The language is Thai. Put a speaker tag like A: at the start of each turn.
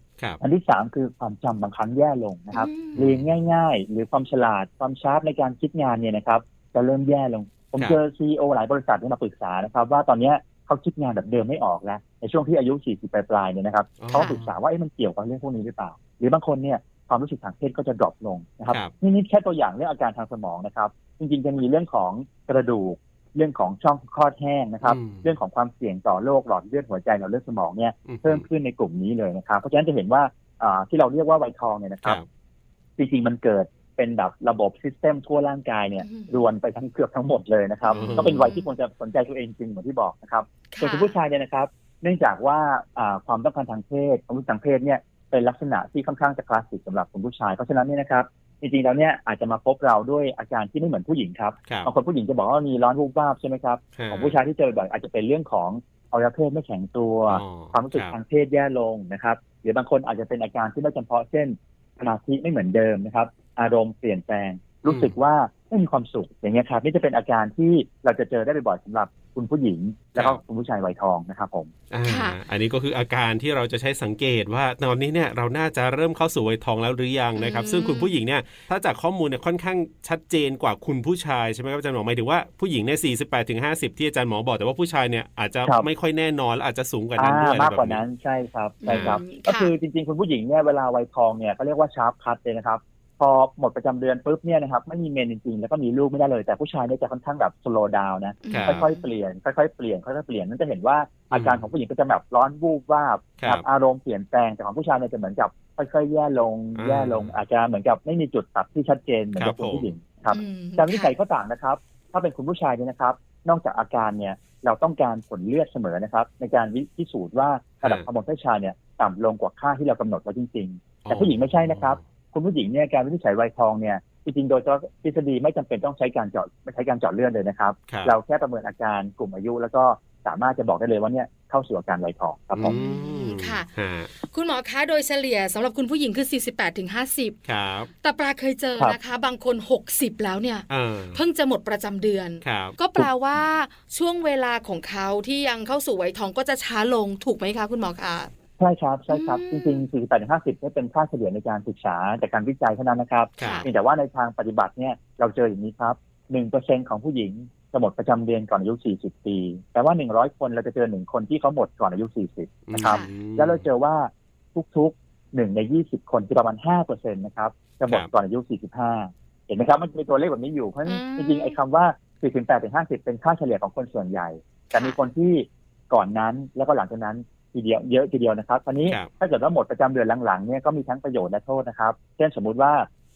A: ครับ
B: อันที่สามคือความจำบางครั้งแย่ลงนะครับ เรียนง่ายๆ หรือความฉลาดความชาร์ปในการคิดงานเนี่ยนะครับจะเริ่มแย่ลง ผม
A: ครับ
B: เจอซีอหลายบริษัทที่มาปรึกษานะครับ ว่าตอนเนี้ยเขาคิดงานแบบเดิมไม่ออกแล้ว ในช่วงที่อายุ 40 ปลายๆเนี่ยนะครับ
A: อ๋อ
B: เขาก็ปรึกษาว่าเอ๊ะมันเกี่ยวกับเรื่องพวกนี้หรือเปล่า หรือบางคนเนี่ยความรู้สึกทางเพศก็จะดรอปลงนะครับ
A: ครับ
B: นี่นี่แค่ตัวอย่างเรื่องอาการทางสมองนะครับ จริงๆจะมีเรื่องของกระดูก เรื่องของช่องคลอดแห้งนะครับ
A: อืม
B: เรื่องของความเสี่ยงต่อโรคหลอดเลือดหัวใจหลอดเลือดสมองเนี่ย
A: อื
B: เพิ่มขึ้นในกลุ่มนี้เลยนะครับ เพราะฉะนั้นจะเห็นว่าอ่าที่เราเรียกว่าไวทองเนี่ยนะ
A: ค
B: ค
A: รั
B: รับ บ จริงๆมันเกิดเป็นแบบระบบซิสเต็มทั่วร่างกายเนี่ย
C: อืม
B: รวนไปทั้งเกือบทั้งหมดเลยนะครับ
A: อืม
B: ก็เป็นวัยที่ควรจะสนใจตัวเองจริงเหมือนที่บอกนะครับส่วนคุณผู้ชายเนี่ยนะครับ เนื่องจากว่าอ่าความต้องการทางเพศความรู้สึกทางเพศเนี่ยเป็นลักษณะที่ค่อนข้างจะคลาสสิกสำหรับคุณผู้ชายเพราะฉะนั้นเนี่ยนะครับจริงๆแล้วเนี่ยอาจจะมาพบเราด้วยอาการที่ไม่เหมือนผู้หญิงครับ
A: ครับ
B: บางคนผู้หญิงจะบอกว่ามีร้อนวูบวาบใช่ไหมครับ
A: ฮะ
B: ของผู้ชายที่เจอบ่อยอาจจะเป็นเรื่องของอวัยวะเพศไม่แข็งตัว
A: อ๋อ
B: ความรู้สึก
A: บ
B: ทางเพศแย่ลงนะครับ หรือบางคนอาจจะเป็นอาการที่ไม่จำเพาะเช่นสมาธิไม่เหมือนเดิมนะครับ อารมณ์เปลี่ยนแปลง รู้สึกว่าไม่มีความสุขอย่างเงี้ยครับนี่จะเป็นอาการที่เราจะเจอได้บ่อยๆสำหรับคุณผู้หญิง แล้ว
A: ค
B: ก็
A: รับ
B: คุณผู้ชายวัยทองนะครับผม
A: อ่า
C: ค่ะ
A: อันนี้ก็คืออาการที่เราจะใช้สังเกตว่าตอนนี้เนี่ยเราน่าจะเริ่มเข้าสู่วัยทองแล้วหรือยังนะครับ ซึ่งคุณผู้หญิงเนี่ยถ้าจากข้อมูลเนี่ยค่อนข้างชัดเจนกว่าคุณผู้ชายใช่ไหมครับอาจารย์หมอหมายถึงว่าผู้หญิงเนี่ยสี่สิบแปดถึงห้าสิบที่อาจารย์หมอบอกแต่ว่าผู้ชายเนี่ยอาจจะ
B: ครับ
A: ไม่ค่อยแน่นอนและอาจจะสูงกว่านั้น
B: อ่า
A: ด้วยอะไร
B: มาก
A: แบบ
B: กว่า
A: นี้
B: นั้นใช่ครับใช่ครับ
C: อืม
B: ก็
C: ค่ะ
B: คือจริงๆ คุณผู้หญิงเนี่ยเวลาวัยทองเนี่ยก็เรียกว่าชาร์ปคัตเลยนะครับ พอหมดประจำเดือนปุ๊บเนี่ยนะครับไม่มีเมนจริงๆ แล้วก็มีลูกไม่ได้เลย แต่ผู้ชายเนี่ยจะค่อนข้างแบบสโลดาวนะ
A: ครับ
B: ค่อยๆ เปลี่ยน ค่อยๆ เปลี่ยน ค่อยๆ เปลี่ยน นั่นจะเห็นว่าอาการของผู้หญิงก็จะแบบร้อนวูบวาบ
A: ครับ
B: อารมณ์เปลี่ยนแปลง แต่ของผู้ชายเนี่ยจะเหมือนกับค่อยๆ แย่ลง
A: อ่า
B: แย่ลง อาจจะเหมือนกับไม่มีจุดตัดที่ชัดเจนเหมือน
A: ครั
B: กั
A: บบ ผม
B: ผู้หญิงครับ
C: อืม
B: การวิจัย
C: ค่ะ
B: ก็ต่างนะครับ ถ้าเป็นคุณผู้ชายเนี่ยนะครับ นอกจากอาการเนี่ย เราต้องการผลเลือดเสมอนะครับ ในการวิพิสูจน์ว่าระดับ
A: ฮะ
B: ฮอร์โมนเพศชายเนี่ยต่ำลงกว่าค่าที่เรากำหนดไว้จริง ๆ แต่ผู้หญิงไม่ใช่นะครับ คุณผู้หญิงเนี่ยการวินิจฉัยวัยทองเนี่ยจริงๆโดยทฤษฎีไม่จำเป็นต้องใช้การเจาะไม่ใช้การเจาะเลือดเลยนะครับ
A: ครับ
B: เราแค่ประเมินอาการกลุ่มอายุ แล้วก็สามารถจะบอกได้เลยว่าเนี่ยเข้าสู่อาการวัยทองครับผม
A: อืม
C: ค่ะ
A: ฮะ
C: คุณหมอคะโดยเฉลี่ยสำหรับคุณผู้หญิงคือ 48ถึง
A: ครับ
C: 50 แต่ปลาเคยเจอ
B: ครับ
C: นะคะ บางคน 60 แล้วเนี่ย
A: อ่า
C: เพิ่งจะหมดประจำเดือน
A: ครับ
C: ก็แปลว่าช่วงเวลาของเขาที่ยังเข้าสู่วัยทองก็จะช้าลงถูกไหมคะคุณหมอคะ
B: ใช่ครับใช่ครับ
C: อืม
B: จริงๆ 48ถึง50เนี่ยเป็นค่าเฉลี่ยในการศึกษาจากการวิจัยเท่านั้นนะครับ
A: ครับ
B: เพียงแต่ว่าในทางปฏิบัติเนี่ยเราเจออย่างนี้ครับ 1%ของผู้หญิงจะหมดประจำเดือนก่อนอายุ 40 ปี แต่ว่า 100 คนเราจะเจอ 1 คนที่เขาหมดก่อนอายุ 40 นะครับ
A: อืม
B: แล้วเราเจอว่าทุกๆ 1 ใน 20 คนคือประมาณ 5%นะครับจะหมด
A: ครับ
B: ก่อนอายุ 45 เห็นไหมครับ มันจะมีตัวเลขแบบนี้อยู่ เพราะฉะนั้น
C: อื
B: จ
C: ม
B: ริงๆ ไอ้คำว่า 48ถึง50 เป็นค่าเฉลี่ยของคนส่วนใหญ่ แต่มีคนที่ก่อนนั้นแล้วก็หลังจากนั้นทีเดียวเยอะทีเดียวนะครับคราวนี้
A: ครับ
B: ถ้าเกิดว่าหมดประจำเดือนหลังๆเนี่ยก็มีทั้งประโยชน์และโทษนะครับ เช่นสมมุติว่า